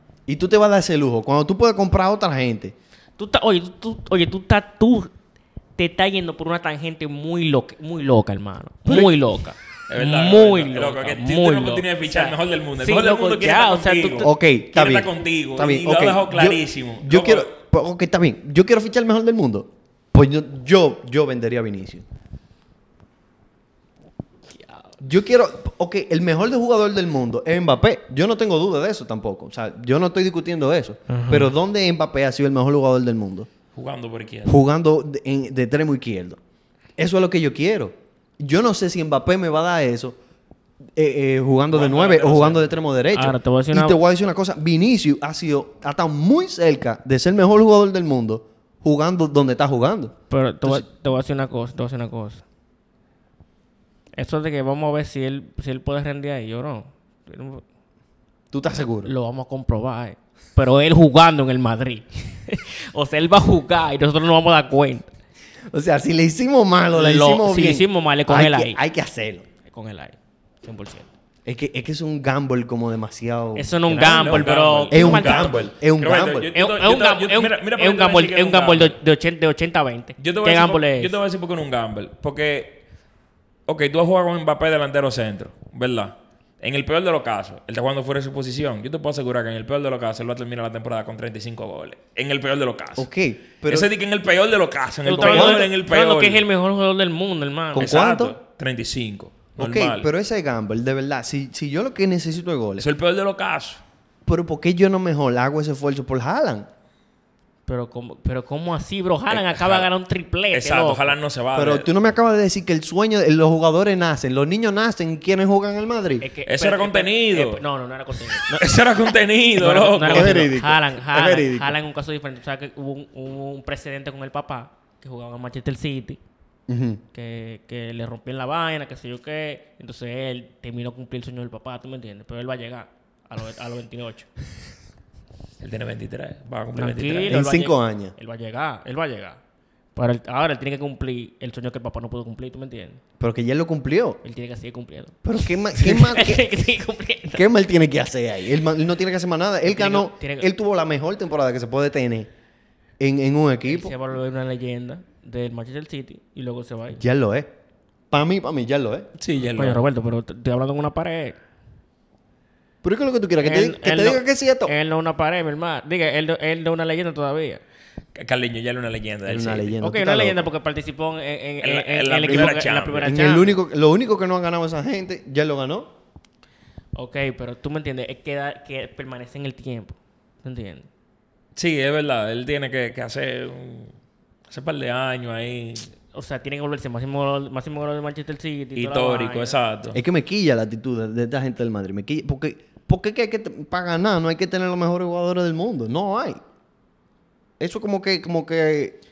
Y tú te vas a dar ese lujo. Cuando tú puedes comprar a otra gente. tú estás, oye, tú, tú- oye, tú estás, tú te estás yendo por una tangente muy loca, muy loca, hermano. Muy loca. Es verdad, es muy verdad. loca. Loco, que tiene muy una loca. oportunidad de fichar el mejor del mundo. El sí, mejor del loco, mundo quiere ya, estar o sea, tú- contigo. tú- Ok, está Quiere bien. estar contigo, Está y bien, lo ok. dejó Yo- clarísimo. Yo, Loco. quiero. pues, Ok, está bien. Yo quiero fichar el mejor del mundo. Pues yo, yo, yo vendería a Vinicius. Yo quiero. Ok, el mejor de jugador del mundo es Mbappé. Yo no tengo duda de eso tampoco. O sea, yo no estoy discutiendo eso. Pero ¿dónde Mbappé ha sido el mejor jugador del mundo? Jugando por izquierda. jugando de, en- de extremo izquierdo. Eso es lo que yo quiero. Yo no sé si Mbappé me va a dar eso eh, eh, jugando de Jugando nueve o de tercero. jugando de extremo derecho. Ahora, te voy a decir y una- te voy a decir una cosa. Vinicius ha sido ha estado muy cerca de ser el mejor jugador del mundo jugando donde está jugando. Pero te, voy, te voy a decir una cosa, te voy a decir una cosa. Eso de que vamos a ver si él, si él puede rendir ahí o no. ¿Tú estás seguro? Lo vamos a comprobar. eh. Pero él jugando en el Madrid. o sea, él va a jugar y nosotros no vamos a dar cuenta O sea, si le hicimos mal o le Lo- hicimos si le bien... hicimos mal, es con hay él que- ahí. Hay que hacerlo. con el aire. 100%. Es que, es que es un gamble como demasiado... Eso no es un Claro, gamble, pero... Es un Maldito. gamble. Es un Roberto, gamble. yo- Es yo un- te- es un yo te- gamble, yo- es un- mira- mira por es qué un te voy a gamble, decir que es un gamble de de 80 de 80 a 20. Yo te voy ¿Qué a decir por- gamble es? Yo te voy a decir por qué no es un gamble. Porque, ok, tú has jugado con Mbappé delantero centro, ¿verdad? En el peor de los casos, él está jugando fuera de su posición. Yo te puedo asegurar que en el peor de los casos, él va a terminar la temporada con 35 goles. En el peor de los casos. Ok, pero... Ese di que en el peor de los casos, en el Tú estás peor, hablando- en el estás hablando peor. que es el mejor jugador del mundo, hermano. ¿Con Exacto, cuánto? 35. Ok, normal. pero ese gamble, de verdad, si, si yo lo que necesito es goles, Es el peor de los casos. pero ¿por qué yo no mejor hago ese esfuerzo por Haaland? Pero cómo, pero cómo así, bro. Haaland Eh, acaba de Haaland. ganar un triplete, Exacto, loco. ojalá no se vaya. Pero tú no me acabas de decir que el sueño, de los jugadores nacen, los niños nacen, ¿quiénes juegan al Madrid? Es que- Eso era contenido. no, no, no era contenido. Eso era No, contenido, no, loco. no era Es contenido. verídico. Haaland, Es Haaland, verídico. Haaland es un caso diferente. O sea, que hubo un, hubo un precedente con el papá que jugaba en Manchester City, Ujú. que, que le rompían la vaina, que sé yo qué. Entonces él terminó de cumplir el sueño del papá, ¿tú me entiendes? Pero él va a llegar a los, a los 28. Él tiene 23. Va a cumplir Tranquilo. 23. él En va a cinco llegar. años. Él va a llegar, él va a llegar. Pero él- ahora él tiene que cumplir el sueño que el papá no pudo cumplir, ¿tú me entiendes? Pero que ya lo cumplió. Él tiene que seguir cumpliendo. Pero ¿qué más, qué más, Él qué, tiene que seguir cumpliendo. qué más él tiene que hacer ahí? Él, ma- él no tiene que hacer más nada. Él Tiene que- ganó, tiene que- él tuvo la mejor temporada que se puede tener en, en un Él equipo. se va a volver una leyenda del Manchester City y luego se va a ir. Ya lo es. Para mí, para mí, ya lo es. Sí, ya lo- Oye, Roberto, pero te- estoy hablando con una pared. Pero es que lo que tú quieras, que te, Él- di- que él te no- diga que sí a todo. Él no es una pared, mi hermano. Diga, él, no- él no es una leyenda todavía. Carliño ya era una leyenda. del Era una City. leyenda. No, ok, tú una estás leyenda loco. porque participó en, en- En la- en- en en la el primera equipo- en la Champions. primera En el Champions. único, lo único que no han ganado esa gente, ya lo ganó. Ok, pero tú me entiendes. Es que, da- que permanece en el tiempo. ¿Tú entiendes? Sí, es verdad. Él tiene que, que hacer un hace par de años ahí. O sea, tiene que volverse máximo goleador- máximo goleador de Manchester City. y toda la Histórico, vaina. exacto. Es que me quilla la actitud de, de esta gente del Madrid. Me quilla. Porque, porque es que hay que, para ganar no hay que tener los mejores jugadores del mundo. No hay. Eso como que, como que...